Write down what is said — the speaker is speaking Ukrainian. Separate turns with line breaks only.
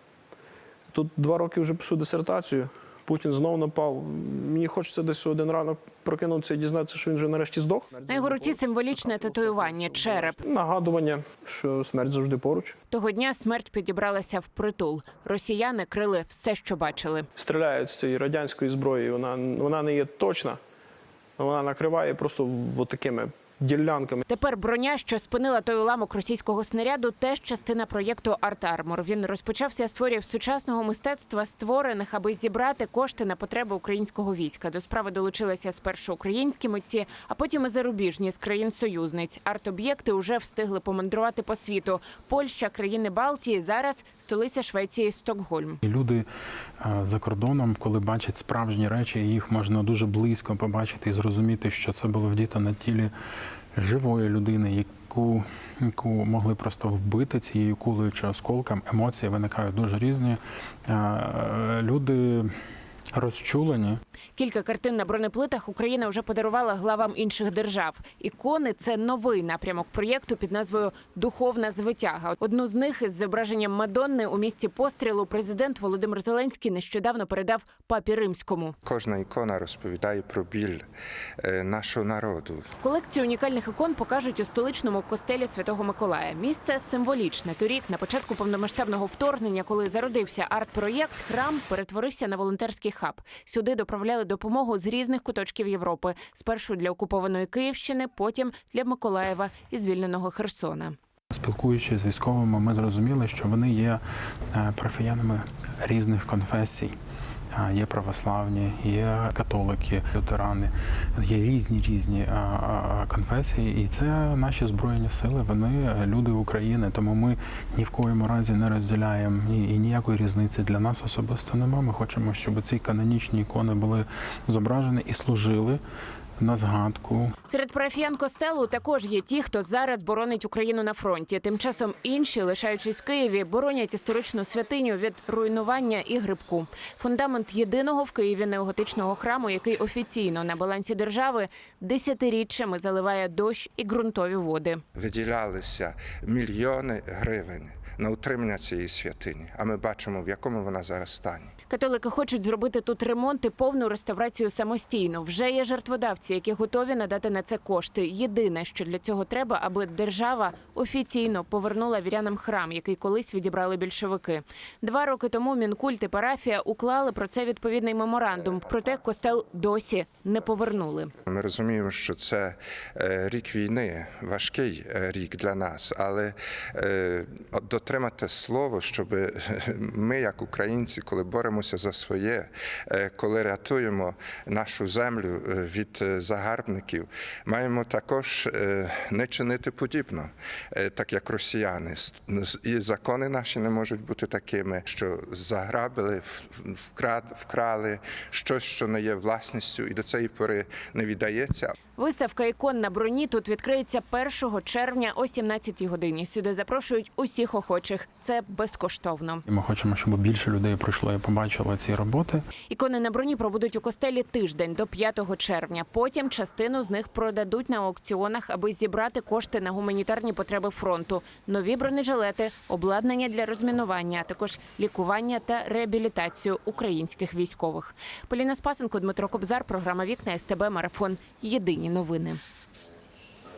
Тут два роки вже пишу дисертацію. Путін знову напав. Мені хочеться десь один ранок прокинутися і дізнатися, що він вже нарешті здох.
На його руці символічне татуювання череп.
Нагадування, що смерть завжди поруч.
Того дня смерть підібралася в притул. Росіяни крили все, що бачили.
Стріляють з цієї радянської зброї. Вона, вона не є точна, вона накриває просто от такими ділянками.
Тепер броня, що спинила той уламок російського снаряду, теж частина проєкту Арт Армор. Він розпочався з творів сучасного мистецтва, створених, аби зібрати кошти на потреби українського війська. До справи долучилися спершу українські митці, а потім і зарубіжні з країн союзниць. Арт-об'єкти вже встигли помандрувати по світу. Польща, країни Балтії, зараз столиця Швеції Стокгольм.
Люди е, за кордоном, коли бачать справжні речі, їх можна дуже близько побачити і зрозуміти, що це було вдіто на тілі живої людини, яку, яку могли просто вбити цією кулею чи осколком. Емоції виникають дуже різні. Е, Люди розчулені.
Кілька картин на бронеплитах Україна вже подарувала главам інших держав. Ікони це новий напрямок проєкту під назвою Духовна звитяга. Одну з них із зображенням Мадонни у місті пострілу президент Володимир Зеленський нещодавно передав папі римському.
Кожна ікона розповідає про біль е, нашого народу.
Колекцію унікальних ікон покажуть у столичному костелі Святого Миколая. Місце символічне. Торік, на початку повномасштабного вторгнення, коли зародився арт-проєкт, храм перетворився на волонтерський хаб. Сюди доправляли допомогу з різних куточків Європи. Спершу для окупованої Київщини, потім для Миколаєва і звільненого Херсона.
Спілкуючись з військовими, ми зрозуміли, що вони є е, парафіянами різних конфесій. Є православні, є католики, лютерани, є різні різні конфесії, і це наші збройні сили. Вони люди України. Тому ми ні в коєму разі не розділяємо і ніякої різниці для нас особисто немає. Ми хочемо, щоб ці канонічні ікони були зображені і служили на згадку
Серед парафіян костелу також є ті, хто зараз боронить Україну на фронті. Тим часом інші, лишаючись в Києві, боронять історичну святиню від руйнування і грибку. Фундамент єдиного в Києві неоготичного храму, який офіційно на балансі держави десятиріччями заливає дощ і ґрунтові води.
Виділялися мільйони гривень на утримання цієї святині. А ми бачимо, в якому вона зараз стані.
Католики хочуть зробити тут ремонт і повну реставрацію самостійно. Вже є жертводавці, які готові надати на це кошти. Єдине, що для цього треба, аби держава офіційно повернула вірянам храм, який колись відібрали більшовики. Два роки тому мінкульт і парафія уклали про це відповідний меморандум. Проте костел досі не повернули.
Ми розуміємо, що це е, рік війни, важкий е, рік для нас, але е, дотримати слово, щоб ми, як українці, коли боремося за своє, е, коли рятуємо нашу землю е, від е, загарбників, маємо також не чинити подібно, так як росіяни. І закони наші не можуть бути такими, що заграбили, вкрали щось, що не є власністю, і до цієї пори не віддається.
Виставка ікон на броні тут відкриється 1 червня о 17 годині. Сюди запрошують усіх охочих. Це безкоштовно.
Ми хочемо, щоб більше людей прийшло і побачило ці роботи.
Ікони на броні пробудуть у костелі тиждень до 5 червня. Потім частину з них продадуть на аукціонах, аби зібрати кошти на гуманітарні потреби фронту, нові бронежилети, обладнання для розмінування, а також лікування та реабілітацію українських військових. Поліна Спасенко, Дмитро Кобзар, програма Вікна СТБ Марафон. Єдині новини.